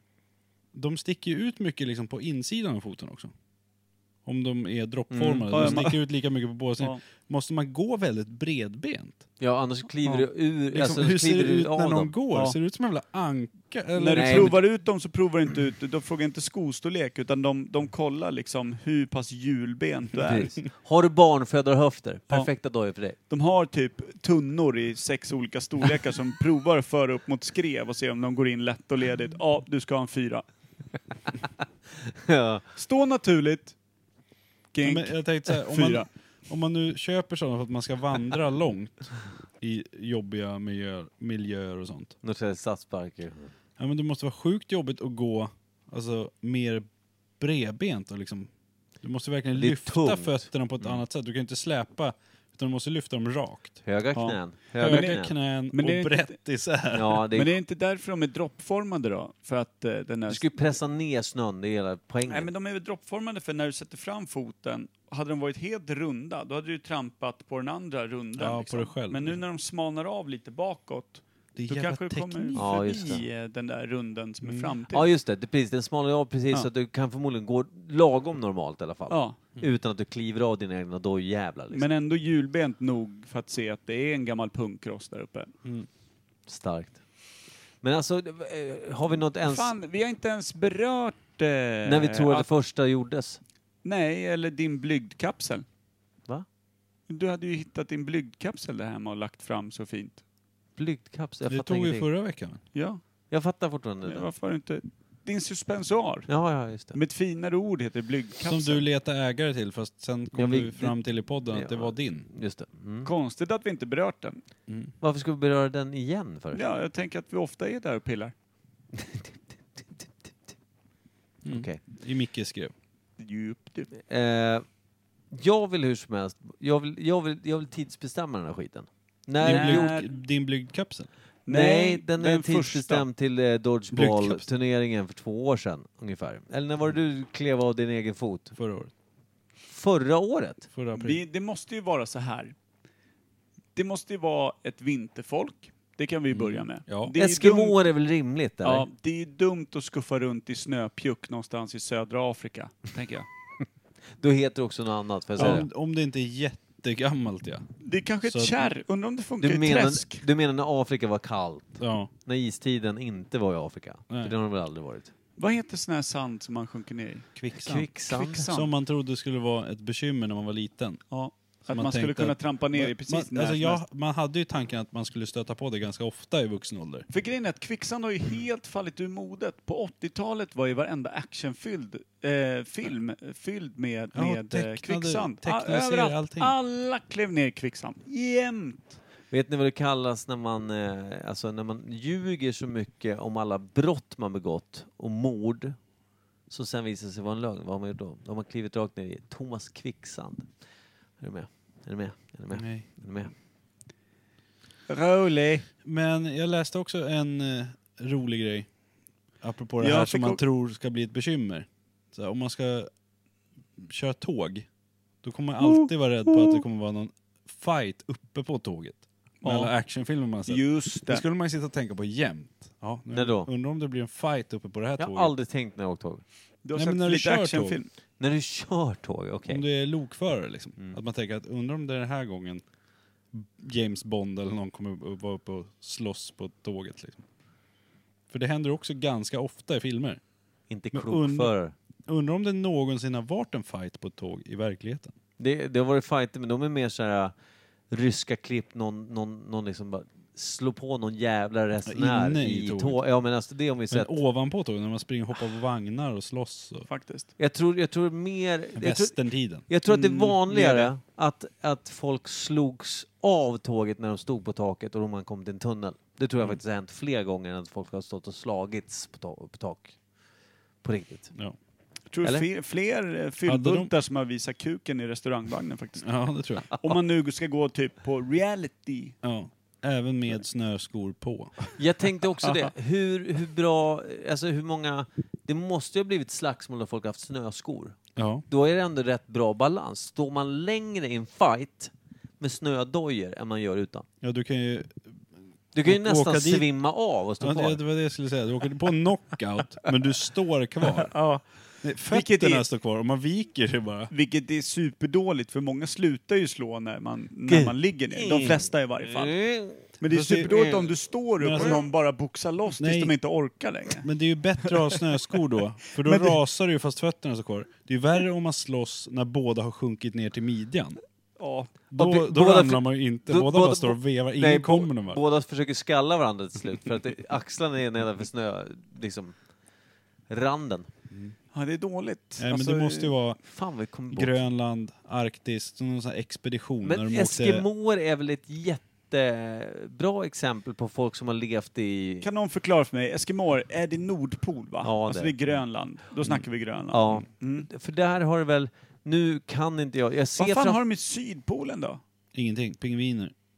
De sticker ju ut mycket liksom på insidan av foten också. Om de är droppformade. Mm. Ja, ja, De man- sticker ut lika mycket på båda sidor. Ja. Måste man gå väldigt bredbent? Ja, annars kliver Ja. du ur... Liksom, alltså, hur ser kliver det du ut av när någon dem. går? Ja. Ser det ut som en jävla anka? När Eller? liksom- du Nej, provar ut dem så provar du inte ut, de frågar inte skostorlek utan de, de kollar liksom hur pass hjulbent du är. Precis. Har du barnfödarhöfter, Ja. perfekta dojor för dig. De har typ tunnor i sex olika storlekar som provar att föra upp mot skrev och se om de går in lätt och ledigt. Ja, du ska ha en fyra. ja. Stå naturligt. Ja, Gink. Men jag tänkte så här, om, Fyra. man, om man nu köper sådana för att man ska vandra långt i jobbiga miljöer, miljöer och sånt. Norrtälje stadsparker. Ja, men det måste vara sjukt jobbigt att gå alltså, mer bredbent. Och liksom, du måste verkligen Det är lyfta tungt. Mm. fötterna på ett annat sätt. Du kan inte släpa, utan du måste lyfta dem rakt. Höga Ja. knän. Höga Höga knän. knän Men det är och inte- brett isär. Ja, det är Men det är inte därför de är droppformade då? För att eh, den Du här... ska ju pressa ner snön, det är hela poängen. Nej, men de är väl droppformade för när du sätter fram foten, hade de varit helt runda, då hade du ju trampat på den andra runda. Ja, på dig själv. Men nu när de smalnar av lite bakåt, Det då är kanske jävla du kommer teknik. Mm. förbi Ja, just eh, den där runden som är fram till. Ja just det, det precis, den smalnar ju av precis Ja. så att du kan förmodligen gå lagom normalt i alla fall. Mm. Ja, Utan att du kliver av dina egna dojjävlar. Liksom. men ändå hjulbent nog för att se att det är en gammal punkross där uppe. Starkt. Men alltså, eh, har vi något ens... Fan, vi har inte ens berört... Eh, När vi tror att det att, första gjordes? Nej, eller din blygdkapsel. Va? Du hade ju hittat din blygdkapsel där hemma och lagt fram så fint. Blygdkapsel? Jag Det fattar tog vi ingenting. förra veckan. Ja, Jag fattar fortfarande men det. varför har du inte... Din suspensoar. Ja, ja, just det. Med ett finare ord heter det blygdkapsel. Som du letade ägare till, fast sen kom Ja, vi- du fram till i podden att det Ja. var din. Mm. Just det. Mm. Konstigt att vi inte berört den. Varför ska vi beröra den igen för? Ja, jag tänker att vi ofta är där och pillar. Mm. Okej. I Micke skrev. Djup, djup. Eh, jag vill hur som helst, jag vill, jag vill, jag vill tidsbestämma den här skiten. Din, När Nej. blygd- din blygdkapsel. Nej, den är tidsbestämd till eh, Blygdkapsel. Dodgeball-turneringen för två år sedan ungefär. Eller när var det du klev av din egen fot? Förra året. Förra året? Förra april. Vi, det måste ju vara så här. Det måste ju vara ett vinterfolk. Det kan vi börja med. Mm. Ja. Det är ju dumt- Eskimoer är väl rimligt? Eller? Ja, det är ju dumt att skuffa runt i snöpjuck någonstans i södra Afrika, tänker jag. Då heter det också något annat, för jag säga om, om det inte är jättegammalt ja. Det är kanske Så ett att- kärr. Undrar om det det. funkar Du i menar, träsk. du menar när Afrika var kallt? ja. När istiden inte var i Afrika? Nej. För det har den väl aldrig varit? Vad heter sån här sand som man sjunker ner i? Kvicksand. Kvicksand? Kvicksand. Som man trodde skulle vara ett bekymmer när man var liten. Ja. Att man, man skulle tänkte kunna att- trampa ner i precis man, när alltså som jag, helst. man hade ju tanken att man skulle stöta på det ganska ofta i vuxen ålder. För grejen är att kvicksand har ju helt fallit ur modet. På 80-talet var ju varenda actionfylld eh, film fylld med, Ja, med eh, tecknade- kvicksand. tecknade Ah, serier, överallt. allting. Alla klev ner i kvicksand. Jämt! Vet ni vad det kallas när man, eh, alltså när man ljuger så mycket om alla brott man begått och mord som sen visar sig vara en lögn? Vad har man gjort då? Då har man klivit rakt ner i Thomas Kvicksand. Är du med? Är du med? Är du med? Nej. Är du med? Rolig! Men jag läste också en eh, rolig grej. Apropå det Jag här fick som man o- tror ska bli ett bekymmer. Så här, om man ska köra tåg, då kommer man alltid vara rädd på att det kommer vara någon fight uppe på tåget. Med Ja. alla actionfilmer man har sett. Just Det det. skulle man ju sitta och tänka på jämt. Ja, nu, När då? Undrar om det blir en fight uppe på det här Jag tåget. har aldrig tänkt när jag åkt tåg. Du har Nej, sett men när lite du kör tåg. actionfilm. När du kör tåg, okej. Mm. Om du är lokförare liksom. Att man tänker att undrar om det är den här gången James Bond eller någon kommer upp- vara uppe och slåss på tåget liksom. För det händer också ganska ofta i filmer. Inte Men klok und- förare. Undrar om det någonsin har varit en fight på ett tåg i verkligheten. Det, det har varit fighter, men de är mer så här äh, ryska klipp, någon, någon, någon liksom bara slå på någon jävla resenär inne i i tåg. tåget. Ja men alltså det har vi Men sett. ovanpå tåget, när man springer och hoppar på vagnar och slåss. Och... Faktiskt. Jag tror, jag tror mer... Jag tror, Västerntiden. jag tror att det är Mm, det är vanligare att, att folk slogs av tåget när de stod på taket och då man kom till en tunnel. Det tror jag faktiskt har hänt fler gånger än att folk har stått och slagits på, ta- på tak. På riktigt. Ja. Jag tror Eller? fler, fler eh, fyllbultar som har visat kuken i restaurangvagnen faktiskt. ja, det tror jag. Om man nu ska gå typ på reality. Ja. Även med snöskor på. Jag tänkte också det. Hur, hur bra... Alltså hur många... Det måste ju ha blivit slagsmål när folk har haft snöskor. Ja. Då är det ändå rätt bra balans. Står man längre i en fight med snödojor än man gör utan. ja, du kan ju Du kan ju Å- nästan åka dit. svimma av och stå Ja, det, kvar. det var det jag skulle säga. Du åker på en knockout, men du står kvar. Ja. Nej, Vilket Fötterna är- står kvar och man viker sig bara. Vilket är superdåligt för många slutar ju slå när man, när man ligger ner. Mm. De flesta i varje fall. Men det är Fast det- superdåligt om du står upp Men och alltså- någon bara boxar loss Nej. tills de inte orkar längre. Men det är ju bättre att ha snöskor då, för då Men det- rasar du ju fast fötterna står kvar. Det är ju värre om man slåss när båda har sjunkit ner till midjan. Ja. Och Då, b- då båda ramlar för- man ju inte, då- båda båda- bara står och vevar, ingen Nej, bo- kommer någon vart. Båda försöker skalla varandra till slut för att det- axlarna är nedanför snö, liksom randen. ja, det är dåligt. Nej, men Alltså, det måste ju vara Fan vi kom bort. Grönland, Arktis, någon sån här expedition. när Men de åkte... eskimåer eh, är väl ett jättebra exempel på folk som har levt i... Kan någon förklara för mig, Eskimoer, är det Nordpol va? Ja, alltså det det är är Grönland. Då snackar vi Grönland. Ja. Mm. För där har det väl... Nu kan inte jag... Jag ser Vad fan fram... har de i Sydpolen då? Ingenting, pingviner.